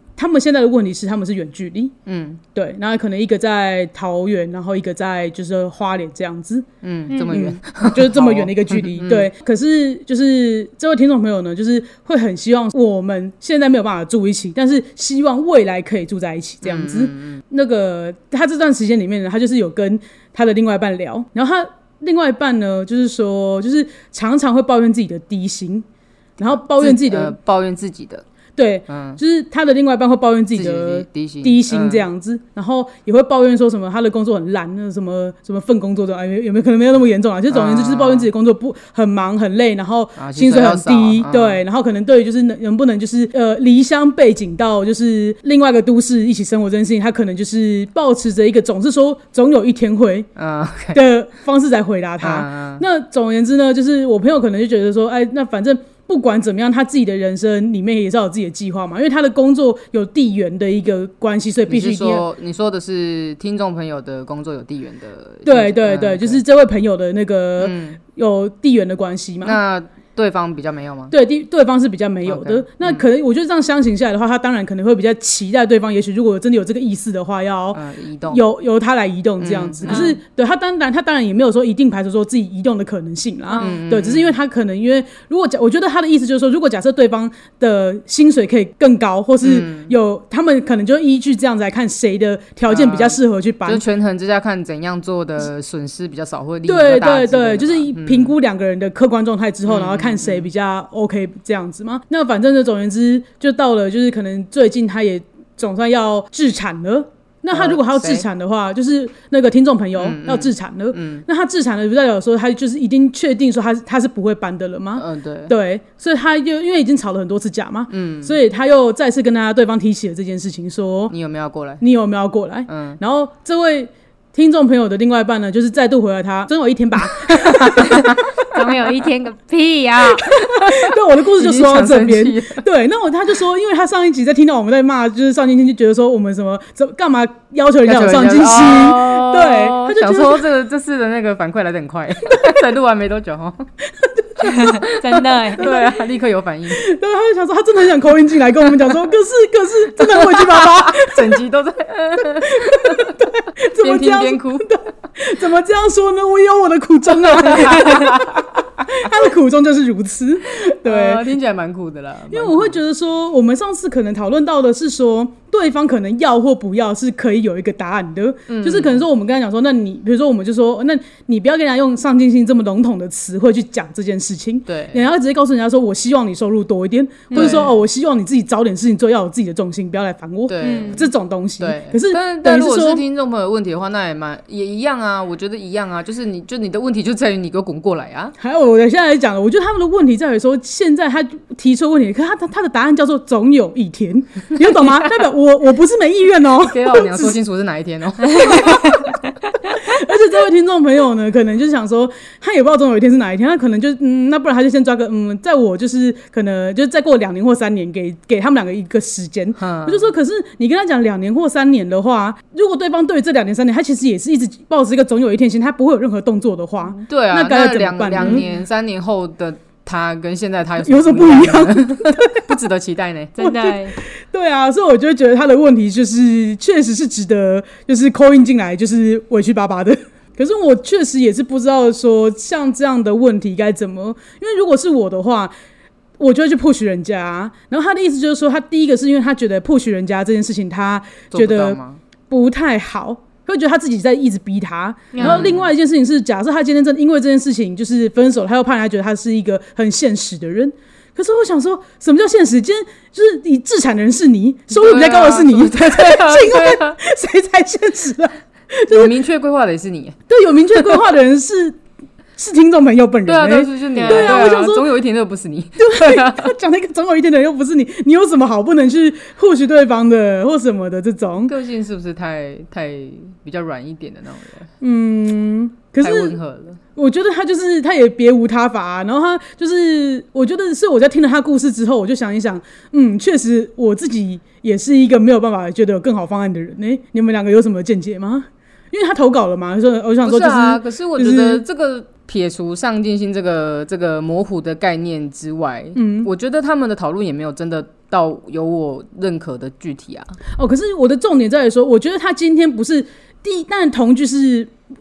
他们现在的问题是他们是远距离，嗯对，那可能一个在桃园，然后一个在就是花莲这样子。嗯，这么远，就是这么远的一个距嗯离。对，可是就是这位听众朋友呢，就是会很希望我们现在没有办法住一起，但是希望未来可以住在一起这样子。嗯那个他这段时间里面呢，他就是有跟他的另外一半聊，然后他另外一半呢，就是说，就是常常会抱怨自己的低薪。然后抱怨自己的、呃抱怨自己的嗯对，就是他的另外一半会抱怨自自己的低薪低薪这，嗯样子，然后也会抱怨说什么他的工作很烂，那什么什么份工作的，哎，有有没有可能没有那么严重啊？就总而言之，就是抱怨自己工作不很忙很累，然后啊薪水很薪水低又，少对，然后可能对于就是能能不能就是呃离乡背景到就是另外一个都市一起生活这件事情，他可能就是保持着一个总是说总有一天会嗯，OK， 的方式来回答他。嗯，那总而言之呢，就是我朋友可能就觉得说，哎，那反正不管怎么样，他自己的人生里面也是要有自己的计划嘛，因为他的工作有地缘的一个关系，所以必你须啊是一定要。说你说的是听众朋友的工作有地缘的，对对嗯对， ，OK 就是这位朋友的那个嗯，有地缘的关系嘛。那对方比较没有吗？对，对对方是比较没有的 OK，嗯那可能我觉得这样相形下来的话，他当然可能会比较期待对方，也许如果真的有这个意思的话，要嗯，移动，由由他来移动这样子。可嗯是对他当然他当然也没有说一定排除说自己移动的可能性啦。嗯对，只是因为他可能因为如果假，我觉得他的意思就是说，如果假设对方的薪水可以更高，或是嗯有、他们可能就依据这样子来看谁的条件比较适合去搬。嗯就是权衡之下看怎样做的损失比较少，或利益比较对大对之类的对，吧嗯就是评估两个人的客观状态之后，然后看谁比较 OK 这样子嘛。那反正就总而言之，就到了就是可能最近他也总算要自产了。那他如果他要呃谁嗯自产的话，就是那个听众朋友要自产了。那他自产了，不代表说他就是已经确定说他他是不会搬的了吗？嗯，对，对，所以他又因为已经吵了很多次架嘛，嗯所以他又再次跟他对方提起了这件事情，说你有没有要过来？嗯你有没有要过来？然后这位听众朋友的另外一半呢，就是再度回了他，总有一天吧。总有一天个屁啊呀、 对，我的故事就说到这边已经。对，那我他就说，因为他上一集在听到我们在骂，就是上进心，就觉得说我们什么怎干嘛要求人家有上进心？哦对他就觉得想说这个这次的那个反馈来的很快， 才录完没多久哈。 真的欸耶 对啊，立刻有反应， 对，他就想说，他真的很想扣音进来跟我们讲说，可是可是真的很委屈巴 巴，整集都在 怎么这边听样边哭。怎么这样说呢？我有我的苦衷啊， 他的苦衷就是如此。对，呃听起来蛮苦的啦。因为我会觉得说，我们上次可能讨论到的是说，对方可能要或不要是可以有一个答案的，嗯就是可能说我们刚才讲说，那你比如说我们就说，那你不要跟人家用上进心这么笼统的词汇去讲这件事情，对你要直接告诉人家说我希望你收入多一点，或者说对哦我希望你自己找点事情做，要有自己的重心，不要来烦我，对这种东西对。，可是但等但于如果说是。听众朋友的问题的话，那也蛮也一样啊，我觉得一样啊，就是你就你的问题就在于你给我滚过来 啊。还有，我现在来讲了，我觉得他们的问题在于说，现在他提出问题，可是他他他的答案叫做“总有一天”，你要懂 吗？代表我我不是没意愿哦，给 老娘说清楚是哪一 天哦。 而且这位听众朋友呢，可能就想说，他也不知道总有一天是哪一天，他可能就嗯，那不然他就先抓个嗯，在我就是可能就再过两年或三年给，给他们两个一个时间。我嗯就说，可是你跟他讲两年或三年的话，如果对方对于这两年三年，他其实也是一直抱持一个总有一天心，他不会有任何动作的话，对啊，那该怎么两办呢两年、三年后的他跟现在他有有什么不不一样？ 不值得期待 呢？真的欸耶对啊，所以我就觉得他的问题就是，确实是值得就是 call in 进来，就是委屈巴巴的。 可是我确实也是不知道说像这样的问题该怎么，因为如果是我的话，我就会去 push 人家。然后他的意思就是说，他第一个是因为他觉得 push 人家这件事情，他做觉不到得吗？啊不太好。会觉得他自己在一直逼他，嗯然后另外一件事情是，假设他今天真的因为这件事情就是分手了，他又怕人家觉得他是一个很现实的人。可是我想说，什么叫现实？今天就是你自产的人是你，收入比较高的是你， 对 啊是因对为啊，谁才现实啊？有明确规划的也是你，对，啊有明确规划的人是是听众朋友本人、对啊，欸。都是就你，对啊我想说总有一天都不是你，对他讲那个总有一天的人又不是你，你有什么好不能去护许对方的或什么的这 种？个性是不是太太比较软一点的那种人，嗯，可太是温和了，我觉得他就是他也别无他法、啊，然后他就是我觉得是我在听了他故事之后，我就想一想，嗯，确实我自己也是一个没有办法觉得有更好方案的人。哎、你们两个有什么见解吗？因为他投稿了嘛，所以我想不说是就是啊，可是我觉就得是这个撇除上进心这个这个模糊的概念之外，嗯，我觉得他们的讨论也没有真的到有我认可的具体啊，哦，可是我的重点在于说，我觉得他今天不是第一，但同居是